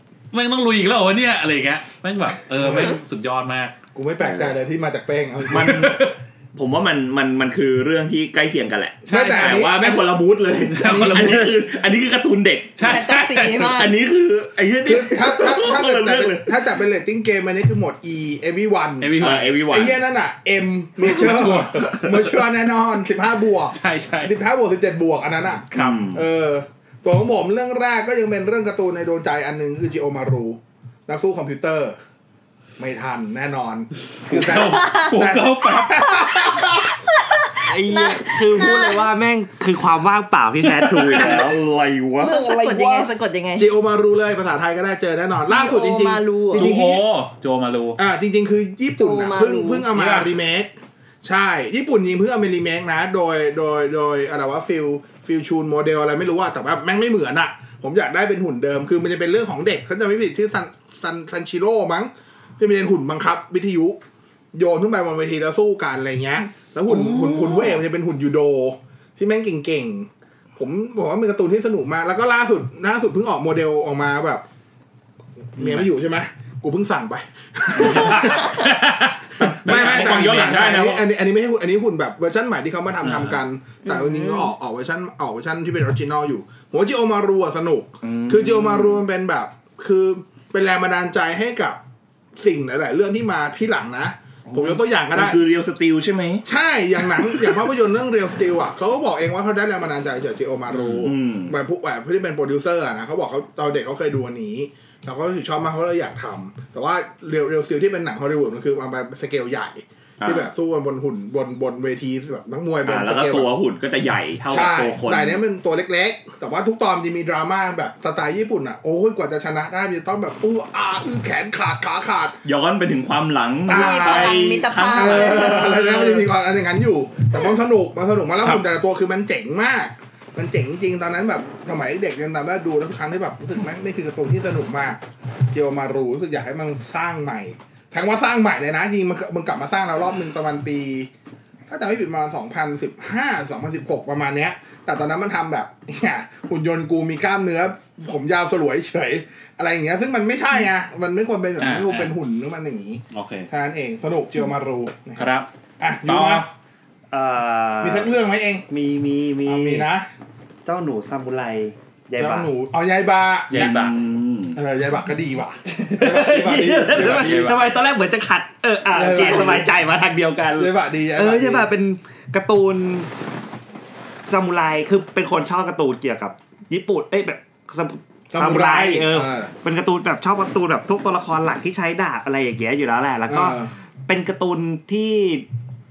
แม่งต้องลุยอีกแล้วเหรอวะเนี่ยอะไรอย่างเงี้ยแม่งแบบเออแม่งสุดยอดมาก กูไม่แปลกใจเลยที่มาจากแป้งเอาจริง มันผมว่ามันมันมันคือเรื่องที่ใกล้เคียงกันแหละ ไม่แต่อัน แต่ นี้ ว่าแม่งคนละบูธเลย แม่งคนละ อัน บูธ นี้คืออันนี้คือการ์ตูนเด็ก ใช่ แต่ก็สีมาก อันนี้คือไอ้เหี้ย คื นี่ อถ้าถ้าถ้า ค เกิ น ด ละ จะ เรื่อง เป็ เล น ย ถ้าจะเป็นเลตติ้งเกมอันนี้คือหมด E everyone เอวี เอ วัน อเอวีวัน ไอ้เหี้ยนั่นอ่ะ M mature mature แน่นอน15บวก ใช่ใช่ 15บวก17บวกอันนั้นอ่ะ ครับ เออส่วนของผมเรื่องแรกก็ยังเป็นเรื่องการ์ตูนในดวงใจอันหนึ่งคือจิโอมารูนักสู้คอมพิวเตอร์ ไม่ทันแน่นอน คือแต่ กูเกิลปรับ ไอ้เหี้ยคือพูดเลยว่าแม่งคือความว่างเปล่าที่แท้ทรูอีกแล้ว อะไรวะ สะกดยังไงสะกดยังไง จิโอมารูเลยภาษาไทยก็ได้เจอแน่นอน ล่าสุดจริงๆ G.O. Maru เหรอ จ จู ริงๆ โอ ที่ โจมารู อ่าจริง ๆ คือญี่ปุ่นน่ะ G.O. Maru เพิ่งเพิ่งเอามา ใช่ปะ รีเมคใช่ญี่ปุ่นยิงเพิ่งเอามารีเมคนะ โดยโดยโดยอะไรวะฟิลฟิลชูนโมเดลอะไรไม่รู้ว่าแต่ว่าแม่งไม่เหมือนอ่ะ ผมอยากได้เป็นหุ่นเดิมคือมันจะเป็นเรื่องของเด็กเขาจะไม่ผิดชื่อซันซันซันชิโร่มั้งที่เป็นหุ่นบังคับวิทยุ โยนขึ้นไปบนเวทีแล้วสู้กันอะไรเงี้ย แล้วหุ่นหุ่นหุ่นพระเอกมันจะเป็นหุ่นยูโด ที่แม่งเก่งๆ ผมบอกว่าเป็นการ์ตูนที่สนุกมาก แล้วก็ล่าสุดล่าสุดเพิ่งออกโมเดลออกมา แบบ เมียไม่อยู่ใช่ไหม กูเพิ่งสั่งไป ไม่ไม่แต่ ฟังย้อนหลังได้ แต่ นะ อันนี้อันนี้อันนี้ไม่ใช่หุ่นอันนี้หุ่นแบบเวอร์ชันใหม่ที่เขามาทำทำกัน แต่จริงๆก็ออกออกเวอร์ชันออกเวอร์ชันที่เป็นออริจินอลอยู่หัวจิโอมารูอะสนุก คือจิโอมารูมันเป็นแบบ คือเป็นแรงบันดาลใจให้กับสิ่งหลาย ๆ เรื่องที่มาที่หลังนะ ผมยกตัวอย่างก็ มัน ได้ คือเรียลสติลใช่ไหม ใช่อย่างหนัง อย่างภาพยนตร์เรื่อง Real Steel อ่ะเขาก็บอกเองว่าเขาได้แรงบันดาลใจจากจิโอมารู อืม แบบผู้แบบผู้ที่เป็นโปรดิวเซอร์อะนะเขาบอกเขาตอนเด็กเขาเคยดูอันนี้ แล้วก็รู้สึกชอบมากเขาเลยอยากทำแต่ว่า Real Real Steel ที่เป็นหนังฮอลลีวูดมันคือมันเป็นสเกลใหญ่ ที่แบบสู้กันบนหุ่นบนบนเวทีแบบนักมวยบน อ่า ส แล้วก็ เกล ตัวหุ่นก็จะใหญ่เท่ากับ ใช่ ตัวคน แต่อันเนี้ยมันตัวเล็กๆ แต่ว่าทุกตอนจะมีดราม่าแบบสไตล์ญี่ปุ่นอ่ะโอ้ยกว่าจะชนะได้มันจะต้องแบบอู้อาอื้อแขนขาดขาขาด ย้อนไปถึงความหลัง อ่า พลังมิตรภาพ เอออะไรนะมันจะมีความอะไรอย่างนั้นอยู่ แต่มันสนุกมันสนุกมากแล้ว ครับ คุณแต่ละตัวคือมันเจ๋งมาก มันเจ๋งจริงตอนนั้นแบบสมัยเด็กยังจำได้ดูแล้วทุกครั้งที่แบบรู้สึกแม่งนี่คือการ์ตูนที่สนุกมาก เจียวมารูรู้สึกอยากให้มันสร้างใหม่ทั้งว่าสร้างใหม่เลยนะจริงมันมันกลับมาสร้างเรารอบหนึ่งประมาณปี ถ้าจำไม่ผิดประมาณ2015 2016 ประมาณเนี้ย แต่ตอนนั้นมันทำแบบเนี่ยหุ่นยนต์กูมีกล้ามเนื้อ ผมยาวสลวยเฉย อะไรอย่างเงี้ยซึ่งมันไม่ใช่ไงมันไม่ควรเป็นแบบนี้มันควรเป็นหุ่นหรือมันอย่างนี้ โอเค เท่านั้นเองสนุกเจียวมารูนะ ครับ อ่ะ ต่ ยู อ มา เอ่อ มีสักเรื่องไหมเอง มีมีมี เอามีนะ เจ้าหนูซามูไรยาย เจ้า บ้า หนูเอายายบา ใหญ่บาง อืม เออยายบาก็ดีว่ะ ทำไมทำไมตอนแรกเหมือนจะขัด เอออ่ะโอเค เออ สบายใจมาทางเดียวกัน ยายบาดียาเอบยา อใช่ป่ะเป็นการ์ตูนซามูไรคือเป็นคนชอบการ์ตูนเกี่ยวกับ ญี่ปุ่นเอ้ยแบบซามูซามูไรเออ เป็นการ์ตูนแบบชอบการ์ตูนแบบทุกตัวละครหลักที่ใช้ดาบอะไรอย่างเงี้ยอยู่แล้วแหละแล้วก็ เออ เป็นการ์ตูนที่